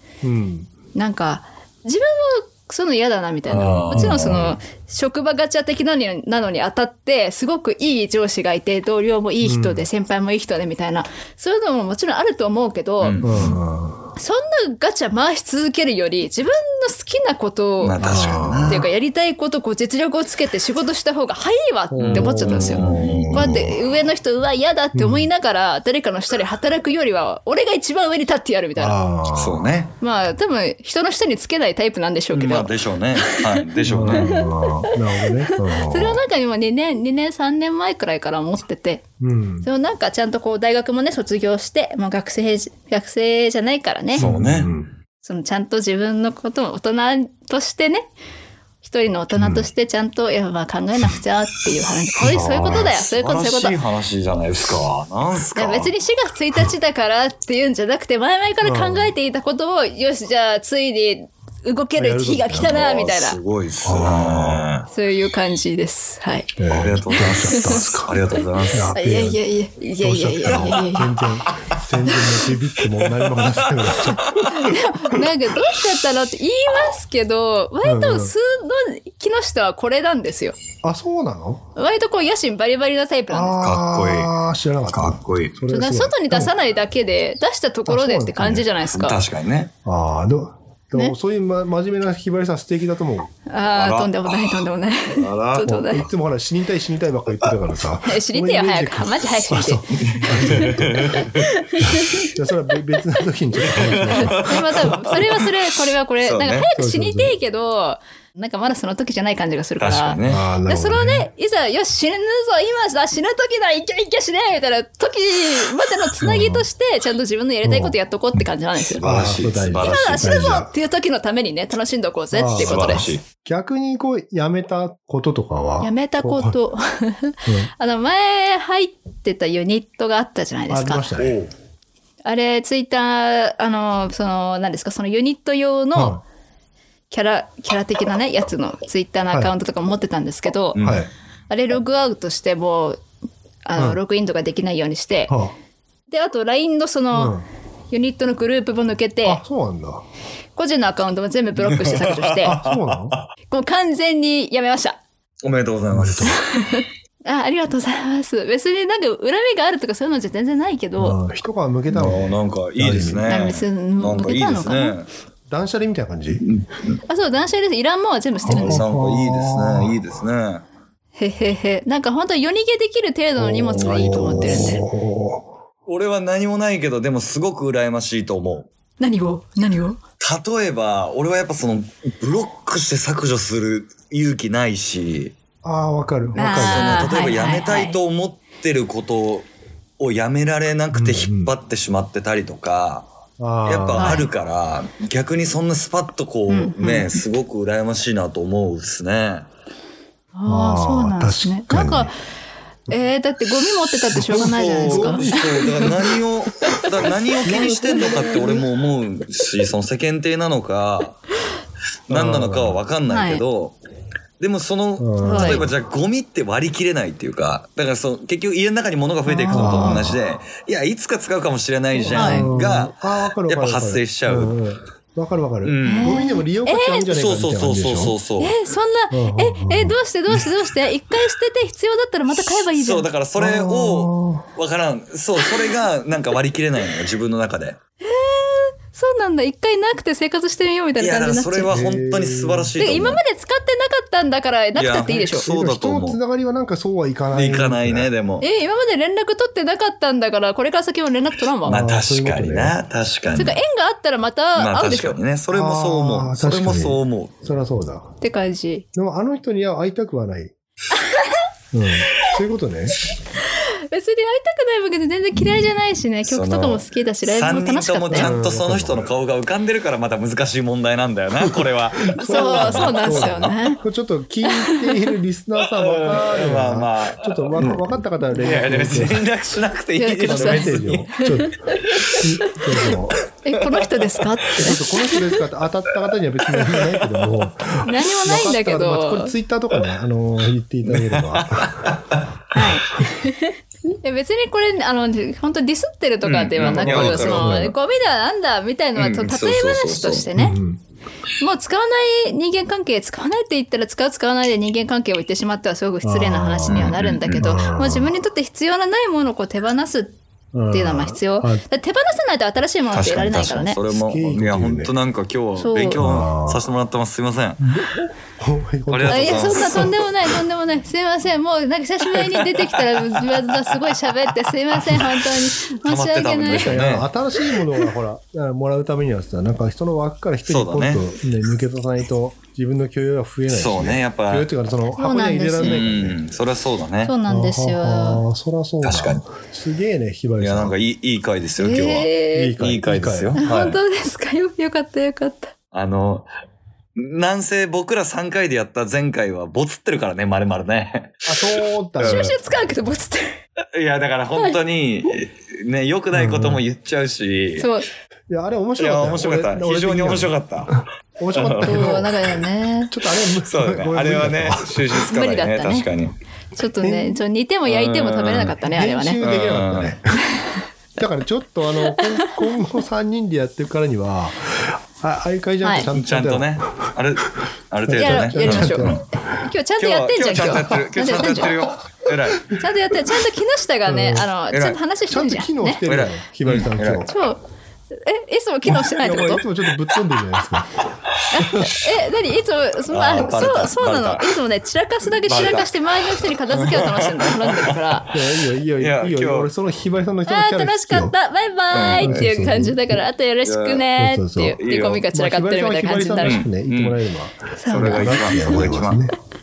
うん。なんか自分もその嫌だなみたいなあーもちろんその職場ガチャ的なのになのに当たってすごくいい上司がいて同僚もいい人で、先輩もいい人でみたいなそういうのももちろんあると思うけど、うんうん。そんなガチャ回し続けるより自分の好きなことをまあ確かっていうかやりたいことこう実力をつけて仕事した方が早いわって思っちゃったんですよ。こにうな。やって上の人うわ嫌だって思いながら誰かの下で働くよりは俺が一番上に立ってやるみたいなああ。そうね。まあ多分人の下につけないタイプなんでしょうけど、まあでしょうね。はい。でしょううんね。なるほどね。それはなんか今2年2年3年前くらいから思っててうん。それをなんかちゃんとこう大学もね卒業して、まあ、学生学生じゃないからねそうね。んそのちゃんと自分のことを大人としてね一人の大人としてちゃんと、いや、まあ考えなくちゃっていう話。これ、そういうことだよ。そういうこと、そういうこ素と晴らしい。話じゃないですか。なんすいやか。別に4月1日だからっていうんじゃなくて前々から考えていたことを、よしじゃあついに動ける日が来たなみたいすなごいっすね。ああそういう感じですはいえーりがとうございます。ありがとうございます。あいやいやいやいやどういしやちゃいったやのいやいや全然、全然ね、ビビっても何も話 してなくなっちゃった。なんかどうしちゃったのって言いますけど割と数の木の人はこれなんですよあ、そうなの割とこう野心バリバリなタイプなんですかっこいいあー知らなかかっっこいい。た。そだれからはすごい外に出さないだけで出したところでって感じじゃないですか確かにね。ああ、でも、でもねそういう、ま、真面目なひばりさん素敵だと思う。あああらとんでもないとんでもないあらとんでもない。いつもほら、死にたい死にたいばっか言ってたからさ 知りてえよそのイメージ早くマジ早くそう知そりうて。 じゃあそれは別の時にちょっと話しましょう。それは多分それはそれ、これはこれ、そうなねんか早く死にてえけど、なんかまだその時じゃない感じがするから。確かにね。ああ、なでるほそれどをね。ね、いざ、よし、死ぬぞ、今だ、死ぬ時だ、いけいけ死ねみたいな時までのつなぎとして、ちゃんと自分のやりたいことやっとこうって感じなんですよ。素晴らしいあーそう大事素晴今らしいだ、死ぬ大事ぞだっていう時のためにね、楽しんでおこうぜっていう素こと晴でらしすい。。逆にこう、やめたこととかはやめたこ。と。 あの、前入ってたユニットがあったじゃないうんであすりかまし。たね。あれ、ツイッター、あの、その、何ですか、そのユニット用の、はキャラ、キャラ的なね、やつのツイッターのアカウントとかも持ってたんですけど、い。んはい。あれログアウトしてもう、あの、うんログインとかできないようにして、はで、あと LINE のそあの、うんユニットのグループも抜けてあ、、そうなんだ。個人のアカウントも全部ブロックして削除 して、あ、そう なのもう完全にやめました。おめでとうございます。あありがとうございます。別になんか恨みがあるとかそういうのじゃ全然ないけど、うん一皮向けたのおね。なんかいいですね。なんか別になんかいいですね。断捨離みたいな感じあ、そう、断捨離です。いらんもんは全部捨てるんなんでかす。いいですね。いいですね。へへへ。なんか本当に夜逃げできる程度の荷物がいいと思ってるんで。お俺は何もないけど、でもすごく羨ましいと思う。何を何を例えば、俺はやっぱその、ブロックして削除する勇気ないし、ーあー、わかる。わそかあのー例えばはいはいやはいめたいと思ってることをやめられなくてうんうん引っ張ってしまってたりとか、る。あーやっぱあるから、逆にそんなスパッとこう、うんうんね、すごく羨ましいなと思うですね。ああ、あーそうなんですね。確かなんにか、えー、だってゴミ持ってたってしょうがないじゃないですか。そうそうだから何を、だから何を気にしてんのかって俺も思う し、その世間体なのか、何なのかは分かんないけど、でもその、はい例えばじゃあゴミって割り切れないっていうか、だからそう、結局家の中に物が増えていくことと同じで、いや、いつか使うかもしれないじゃんが、あーわかるわかるやっぱ発生しちゃううんうんわかるわかる。うんゴミでも利用価値あるんじゃないかそみうたそいうな感じそうでしょ。そうそうそう。えー、そんなうんうんう、んえ、えー、どうしてどうしてどうして、一回捨てて必要だったらまた買えばいいじゃん。そう、だからそれをあ、わからん。そう、それがなんか割り切れないのよ、自分の中で。そうなんだ、一回なくて生活してみようみたいいなや、だ感からじになっそれちゃう。は本当に素晴らしいとで思う。今まで使ってなかったんだから、なくたっていいでしょい。やそうだと思う人のつながりはなんかそうはいかない。いかないね、。でも。えー、今まで連絡取ってなかったんだから、これから先も連絡取らんわ。まああーそういう確ことかねにな、確かそれにか。縁があったらままたあ会う確でしょ。かにね、それもそう思あう。ーそれも確かにそう思そりゃそうだ。って感じ。でもあの人には会いたくは ない。うん。そういうことね。別に会いたくないわけで全然嫌いじゃないしね、その曲とかも好きだし、う。ライブ三も楽人しかとっもたちゃよ。んとその人の顔が浮かんでるからまた難しい問題なんだよ な、これは。そう、そうなんですよね。これちょっと聞いているリスナーさんわかるなまあまあちょっとわか分かった方はい連や、絡く連ださい絡しなくていいでいやしくょ、だメッ別セ ージを。に。ちょっと、ちょっとえ、この人です かって。ちょっとこの人ですかって当たった方には別に何もないけども。何もないん分かだけった方まあこどれ。ツイッターとかね、あのー、言っていただけれ ば。え別にこれ、あの、本当ディスってるとかではなく、うんいやそわかの、るゴミだなんだみたいなのは、うん例そえうそうそう話そうとしてねう、んもう使わない人間関係、使わないって言ったら使う使わないで人間関係を言ってしまってはすごく失礼な話にはなるんだけど、あーもう自分にとって必要のないものをこう手放すっていうのはまあ必要。だあかーら手放さないと新しいものって確か得られにない確かからに。ねそ。れも、好きいや、本当なんか今そ日う勉強させてもらってます。すいません。あありがとうござあいいやますそんなとんでもないとんでもないすいませんもうなんか久しぶりに出てきたらずっとすごい喋ってすいません本当に申し訳溜まってたもんないでしょいや新しいものがほら、あもらうためにはさ、なんか人の枠から一人ポンと、ねそうだね抜け出さないと自分の許容は増えないし、そうね、やっぱ。許容っうていうか、その箱には入れられないからね。ん、そりゃそうだねそう。なんですよああ、そりゃそうだ。確かに。すげえね、ひばいりや、さなんん。かいい、いい回ですよ、今日は。えーいい回いい回ですよ。いいはい本当ですかよよかったよかったあの、なんせ僕ら3回でやった前回はボツってるからね、まるまるね。あ、そうだ収ね。集つかなくてボツっていや、だから本当に、ね、良くないことも言っちゃうし。る。そう。いや、あれ面い白かや、ったよ。面白かった。非常に面白かった。った。面白かったけそ う、ど、なんちかね、ょっとあれは無そうだね。あれはね、、収集つかない無ね、理だったね確かに。ちょっとね、ちょ煮ても焼いても食べれなかったね、あれは練習ね。できなかったね。だからちょっとあの、今今後3人でやってるからには、あああいう会じゃなくてちゃんと。ね、ある、ある程度やろねう。やりましょう。うん今日ちゃんと今やってん日、じゃ今日ちゃんとやん、ってる。今日ちゃんとやってるよ。偉い。ちゃんとやってる。ちゃんと木下がね、あ偉の、いちゃんと話しちてゃんんとじゃ機ん。能しね。てるよ偉い、ひばりさん今日。偉いそう。え、いつも機能してないっていやこもういとつもちょっとぶっ飛んでるじゃないですか。え、何いつも、そまああ、ーバレそたう、そうバなレの。たいつもね、散らかすだけ散らかして、周りの人に片付けを楽しんで、楽んでるから。いや、いいよ、いいよ、いいよいやいい今日よ。俺、そのひばりさんの人のあキあ、ャラ 楽しかった。バイバイっていう感じだから、あとよろしくねーっていう。いやで、ゴミが散らかってるみたいな感じになるまあ。ひばりさんはひばりさんらしくね、言ってもらえれば。それが一番、それが一番。